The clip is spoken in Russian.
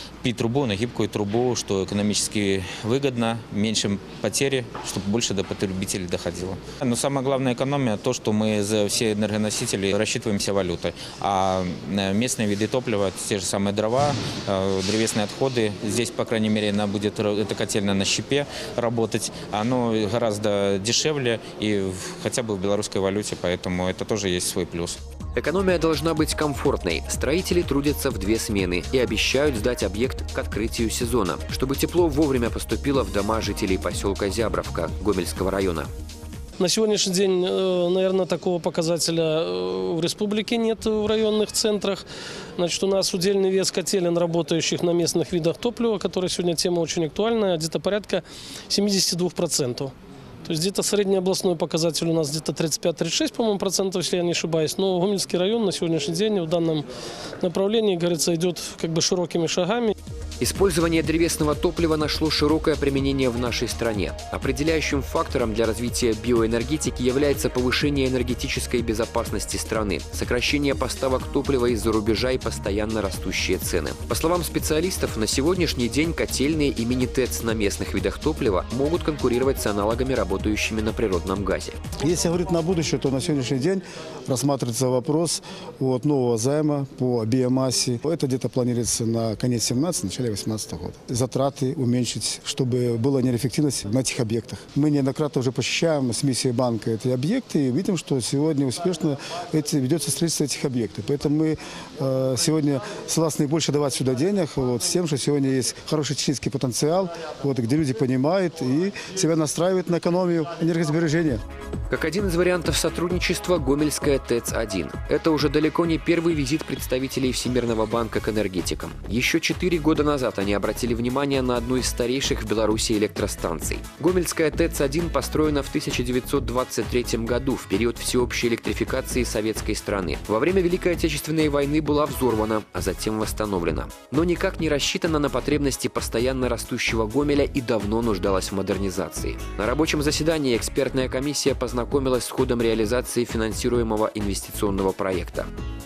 трубу на гибкую трубу, что экономически выгодно, меньше потери, чтобы больше до потребителей доходило. Но самая главная экономия то, что мы за все энергоносители рассчитываемся валютой. А э, местные виды топлива, те же самые дрова, э, древесные отходы, здесь, по крайней мере, она будет, эта котельная на щепе работать, оно гораздо дешевле и хотя бы в белорусской валюте, поэтому это тоже есть свой плюс. Экономия должна быть комфортной. Строители трудятся в две смены и обещают сдать объект к открытию сезона, чтобы тепло вовремя поступило в дома жителей поселка Зябровка Гомельского района. На сегодняшний день, э, наверное, такого показателя э, в республике нет в районных центрах. Значит, у нас удельный вес котелен, работающих на местных видах топлива, которая сегодня тема очень актуальная, где-то порядка 72%. То есть где-то средний областной показатель у нас где-то 35-36, по-моему, процентов, если я не ошибаюсь. Но Гомельский район на сегодняшний день в данном направлении, говорится, идет как бы широкими шагами. Использование древесного топлива нашло широкое применение в нашей стране. Определяющим фактором для развития биоэнергетики является повышение энергетической безопасности страны, сокращение поставок топлива из-за рубежа и постоянно растущие цены. По словам специалистов, на сегодняшний день котельные и мини-ТЭЦ на местных видах топлива могут конкурировать с аналогами, работающими на природном газе. Если говорить на будущее, то на сегодняшний день рассматривается вопрос вот, нового займа по биомассе. Это где-то планируется на конец 17 начале 2018 года. Затраты уменьшить, чтобы была неэффективность на этих объектах. Мы неоднократно уже посещаем с миссией банка эти объекты и видим, что сегодня успешно эти, ведется строительство этих объектов. Поэтому мы э, сегодня согласны больше давать сюда денег вот, с тем, что сегодня есть хороший технический потенциал, вот, где люди понимают и себя настраивают на экономию энергосбережения. Как один из вариантов сотрудничества – Гомельская ТЭЦ-1. Это уже далеко не первый визит представителей Всемирного банка к энергетикам. Еще четыре года назад они обратили внимание на одну из старейших в Беларуси электростанций. Гомельская ТЭЦ-1 построена в 1923 году, в период всеобщей электрификации советской страны. Во время Великой Отечественной войны была взорвана, а затем восстановлена. Но никак не рассчитана на потребности постоянно растущего Гомеля и давно нуждалась в модернизации. На рабочем заседании экспертная комиссия познакомилась с ходом реализации финансируемого инвестиционного проекта.